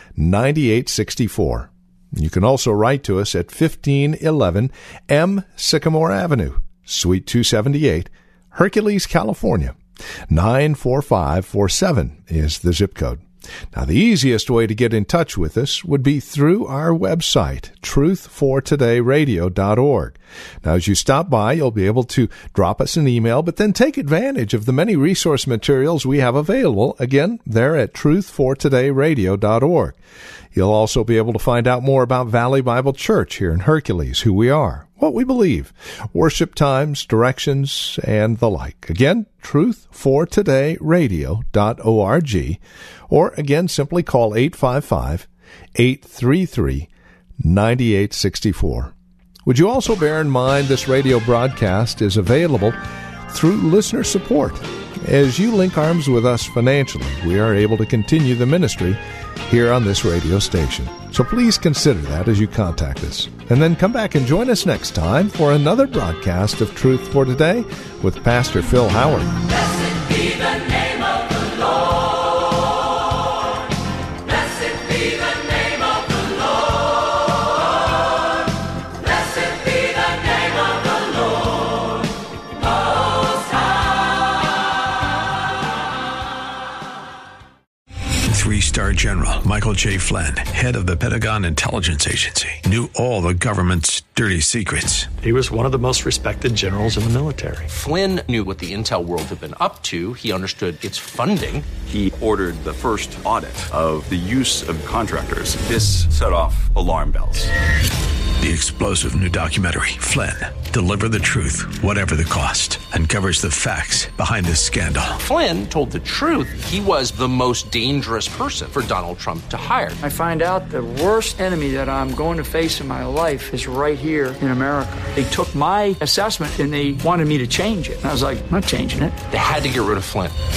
9864. You can also write to us at 1511 M Sycamore Avenue, Suite 278, Hercules, California. 94547 is the zip code. Now, the easiest way to get in touch with us would be through our website, truthfortodayradio.org. Now, as you stop by, you'll be able to drop us an email, but then take advantage of the many resource materials we have available, again, there at truthfortodayradio.org. You'll also be able to find out more about Valley Bible Church here in Hercules, who we are, what we believe, worship times, directions, and the like. Again, truthfortodayradio.org, or again, simply call 855 833 9864. Would you also bear in mind this radio broadcast is available through listener support? As you link arms with us financially, we are able to continue the ministry here on this radio station. So please consider that as you contact us. And then come back and join us next time for another broadcast of Truth for Today with Pastor Phil Howard. Michael J. Flynn, head of the Pentagon Intelligence Agency, knew all the government's dirty secrets. He was one of the most respected generals in the military. Flynn knew what the intel world had been up to. He understood its funding. He ordered the first audit of the use of contractors. This set off alarm bells. The explosive new documentary, Flynn, Deliver the Truth, Whatever the Cost, uncovers the facts behind this scandal. Flynn told the truth. He was the most dangerous person for Donald Trump to hire. I find out the worst enemy that I'm going to face in my life is right here in America. They took my assessment and they wanted me to change it. And I was like, I'm not changing it. They had to get rid of Flynn.